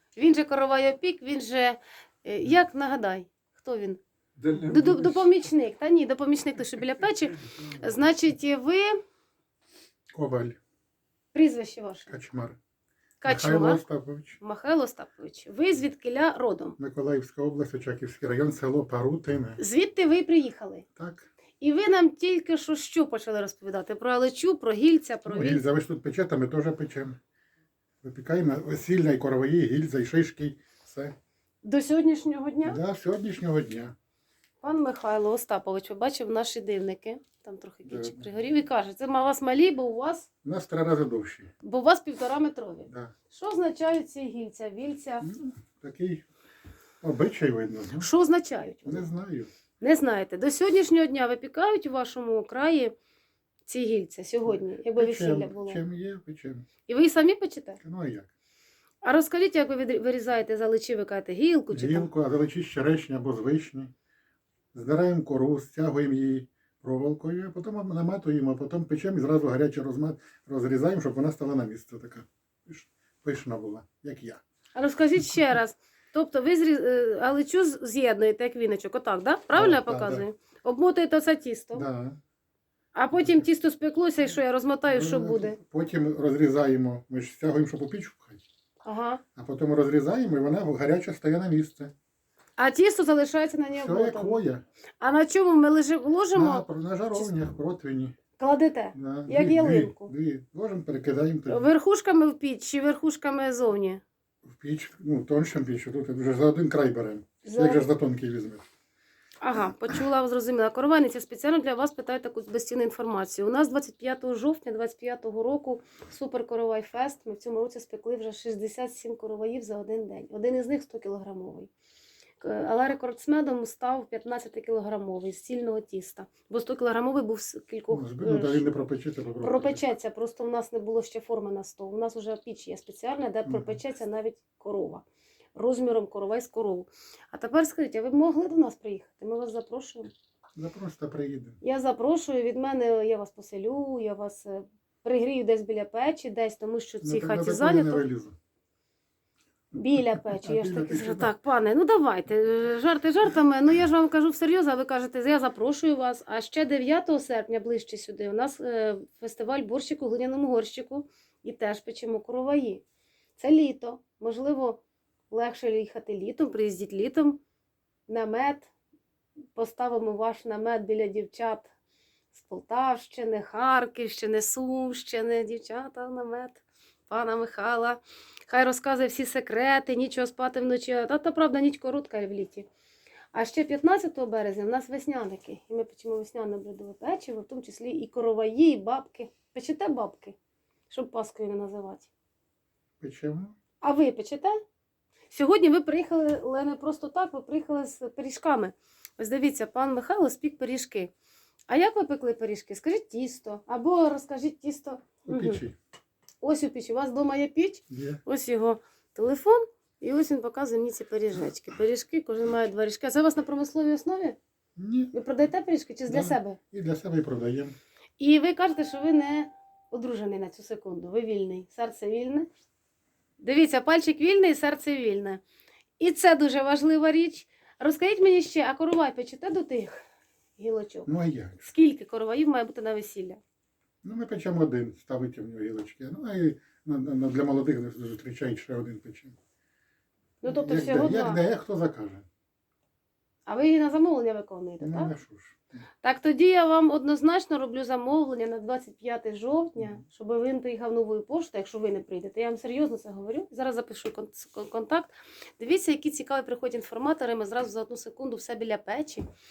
Він же коровайопік, він же, е, як нагадай, хто він? Допомічник. Та ні, допомічник, той, що біля печі. Значить, ви Коваль, прізвище ваше. Качмар, Михайло Остапович, Михайло Остапович. Ви звідкиля родом. Миколаївська область, Очаківський район, село Парутине. Звідти ви приїхали. Так, І ви нам тільки що що почали розповідати? Про Алечу, про гільця, про ну, гільця. гільза, ви ж тут печете, ми теж печемо. Випікаємо весільна і корової, гільза, і шишки. Все. До сьогоднішнього дня. Да, сьогоднішнього дня. Пан Михайло Остапович побачив наші дивники. Там трохи Да. пригорів і каже, це у вас малі, бо у вас, У нас три рази довші. бо у вас півтора метрові. Да. Що означають ці гільця, вільця? Ну, такий обичай видно. Ну, Що означають? не знаю. Не знаєте. До сьогоднішнього дня випікають у вашому краї ці гільця сьогодні, якби весілля було. чим є, печем. І ви самі печете? Ну а як? А розкажіть, як ви вирізаєте за личі, ви гілку чи там? Гілку, а залечі з черешні або з вишні. Здираємо кору, стягуємо її проволокою, а потім наматуємо, а потім печемо і зразу гаряче розмат, розрізаємо, щоб вона стала на місце така. Пишна була, як я. А розкажіть ще раз. Тобто ви зріз... е, алечу з'єднуєте як віночок, отак, да? Правильно я Так, так, показую? Обмотуєте це тісто, Да. а потім тісто спеклося, і що я розмотаю, що Ну, буде? Потім розрізаємо, ми ж стягуємо, щоб у піч пхати. Ага. А потім розрізаємо, і вона гаряче стає на місце. А тісто залишається на ній Все як воя. А на чому ми лежи... ложимо, На, на жаровнях, противні. кладете? Да. Як Дві- ялинку. Дві, дві. Ложимо, перекидаємо. Верхушками в піч чи верхушками зовні? В піч, ну, тоншим піч, тут вже за один край беремо. За- Як же ж за тонкий візьмеш? Ага, почула, зрозуміла. Коровайниця спеціально для вас питаю таку безцінну інформацію. У нас 25 жовтня 25 року супер коровай фест. Ми в цьому році спекли вже 67 короваїв за один день. Один із них 100 кілограмовий. К- Але рекордсменом став 15 кілограмовий з цільного тіста. Бо 100 кілограмовий був з кількох. Ну, е, та він не пропечеться. Пропечеться, просто в нас не було ще форми на стол. У нас вже піч є спеціальна, де пропечеться навіть корова. Розміром коровай з корову. А тепер скажіть, а ви б могли до нас приїхати? Ми вас запрошуємо. Да просто приїдемо. Я запрошую від мене, я вас поселю, я вас е, пригрію десь біля печі, десь, тому що в цій Ну, хаті таку зайнято. Біля печі. Я ж таки скажу, так, пане, ну давайте, е, жарти жартами. Ну я ж вам кажу всерйоз, а ви кажете, я запрошую вас. А ще 9 серпня, ближче сюди, у нас е, фестиваль борщику у глиняному горщику і теж печемо короваї. Це літо. Можливо, легше їхати літом, приїздіть літом. Намет. Поставимо ваш намет біля дівчат з Полтавщини, Харківщини, Сумщини, дівчата намет пана Михайла. Хай розказує всі секрети, нічого спати вночі. Та, та правда, ніч коротка в літі. А ще 15 березня в нас весняники. І ми печемо весняне блюдове печиво, в тому числі і короваї, і бабки. Печете бабки, щоб Паскою не називати. Печемо. А ви печете? Сьогодні ви приїхали, але не просто так, ви приїхали з пиріжками. Ось дивіться, пан Михайло спік пиріжки. А як ви пекли пиріжки? Скажіть тісто. Або розкажіть тісто. У печі. Ось у піч. У вас вдома є піч? Є. Ось його телефон, і ось він показує мені ці пиріжечки. Пиріжки, кожен має два ріжки. А це у вас на промисловій основі? Ні. Ви продаєте пиріжки чи для Да. себе? І для себе і продаємо. І ви кажете, що ви не одружений на цю секунду. Ви вільний. Серце вільне. Дивіться, пальчик вільний, серце вільне. І це дуже важлива річ. Розкажіть мені ще, а коровай печете до тих гілочок? Ну а як? Скільки короваїв має бути на весілля? Ну ми печемо один, ставити в нього гілочки. Ну а і на, на, для молодих зустрічають ще один печемо. Ну, тобто як, всього де, як, де, як хто закаже. А ви її на замовлення виконуєте, Ну, так? що ж. Так тоді я вам однозначно роблю замовлення на 25 жовтня, щоб він приїхав новою поштою, якщо ви не прийдете. Я вам серйозно це говорю. Зараз запишу кон- кон- контакт. Дивіться, які цікаві приходять інформатори. Ми зразу за одну секунду все біля печі.